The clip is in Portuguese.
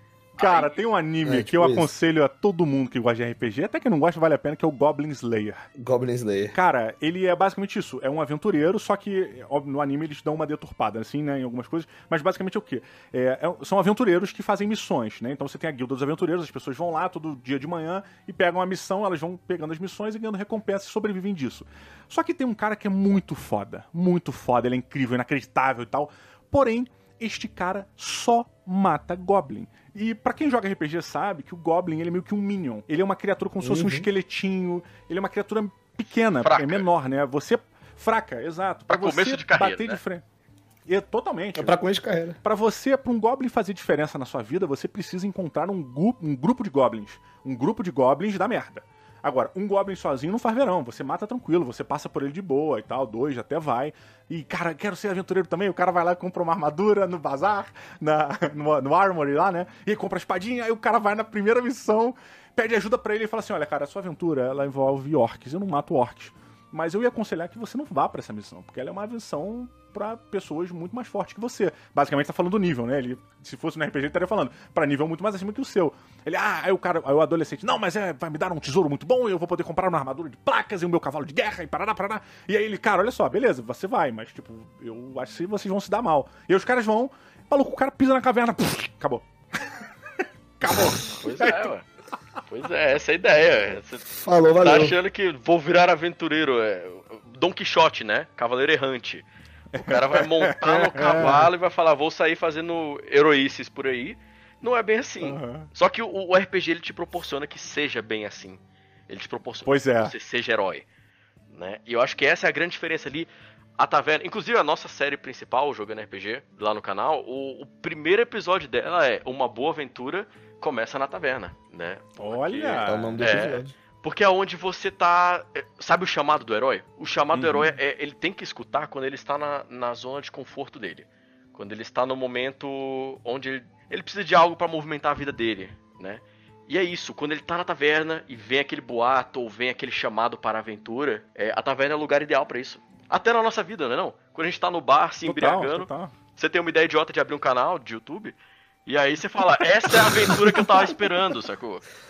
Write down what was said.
Cara, tem um anime É, que eu tipo isso. aconselho a todo mundo que gosta de RPG, até que não gosta, vale a pena, que é o Goblin Slayer. Goblin Slayer. Cara, ele é basicamente isso. É um aventureiro, só que óbvio, no anime eles dão uma deturpada, assim, né, em algumas coisas. Mas basicamente é o quê? É, é- são aventureiros que fazem missões, né? Então você tem a guilda dos aventureiros, as pessoas vão lá todo dia de manhã e pegam a missão, elas vão pegando as missões e ganhando recompensa e sobrevivem disso. Só que tem um cara que é muito foda, muito foda, ele é incrível, inacreditável e tal. Porém, este cara só mata Goblin. E pra quem joga RPG sabe que o Goblin ele é meio que um Minion. Ele é uma criatura como se fosse um esqueletinho. Ele é uma criatura pequena, Fraca. é menor, né? Você. Fraca, exato. Pra você começo de carreira, bater né? de frente. É, totalmente. É pra começo de carreira. Pra você, pra um Goblin fazer diferença na sua vida, você precisa encontrar um, um grupo de Goblins. Um grupo de Goblins da merda. Agora, um Goblin sozinho não faz verão. Você mata tranquilo, você passa por ele de boa e tal. Dois até vai. E, cara, quero ser aventureiro também. O cara vai lá e compra uma armadura no bazar, na, no, no Armory lá, né? E compra a espadinha. Aí o cara vai na primeira missão, pede ajuda pra ele e fala assim: Olha, cara, a sua aventura ela envolve orcs. Eu não mato orcs. Mas eu ia aconselhar que você não vá pra essa missão, porque ela é uma missão pra pessoas muito mais fortes que você. Basicamente tá falando do nível, né? Ele, se fosse no RPG, ele estaria falando pra nível muito mais acima que o seu. Ele, ah, aí o cara, aí o adolescente, não, mas é, vai me dar um tesouro muito bom, e eu vou poder comprar uma armadura de placas e o meu cavalo de guerra e parará, parará. E aí ele, cara, olha só, beleza, você vai, mas tipo, eu acho que vocês vão se dar mal. E aí os caras vão, maluco, o cara pisa na caverna, puf, acabou. acabou. Pois é, ué. Pois é, essa é a ideia. Você Falou, tá valeu. achando que vou virar aventureiro, é Don Quixote, né? Cavaleiro errante. O cara vai montar no cavalo e vai falar, vou sair fazendo heroíces por aí. Não é bem assim. Aham. Só que o, o RPG ele te proporciona que seja bem assim. Ele te proporciona Pois é. que você seja herói. Né? E eu acho que essa é a grande diferença ali. A taverna, inclusive a nossa série principal, Jogando RPG, lá no canal, o, o primeiro episódio dela é Uma Boa Aventura Começa na Taverna, né? Olha! É o nome do É. episódio. Porque é onde você tá. é, Sabe o chamado do herói? O chamado do Uhum. herói é ele tem que escutar quando ele está na, na zona de conforto dele. Quando ele está no momento onde ele, ele precisa de algo pra movimentar a vida dele, né? E é isso, quando ele tá na taverna e vem aquele boato ou vem aquele chamado para a aventura, é, a taverna é o lugar ideal pra isso. Até na nossa vida, não é não? Quando a gente tá no bar se Total, embriagando, total. você tem uma ideia idiota de abrir um canal de YouTube, e aí você fala, essa é a aventura que eu tava esperando, sacou?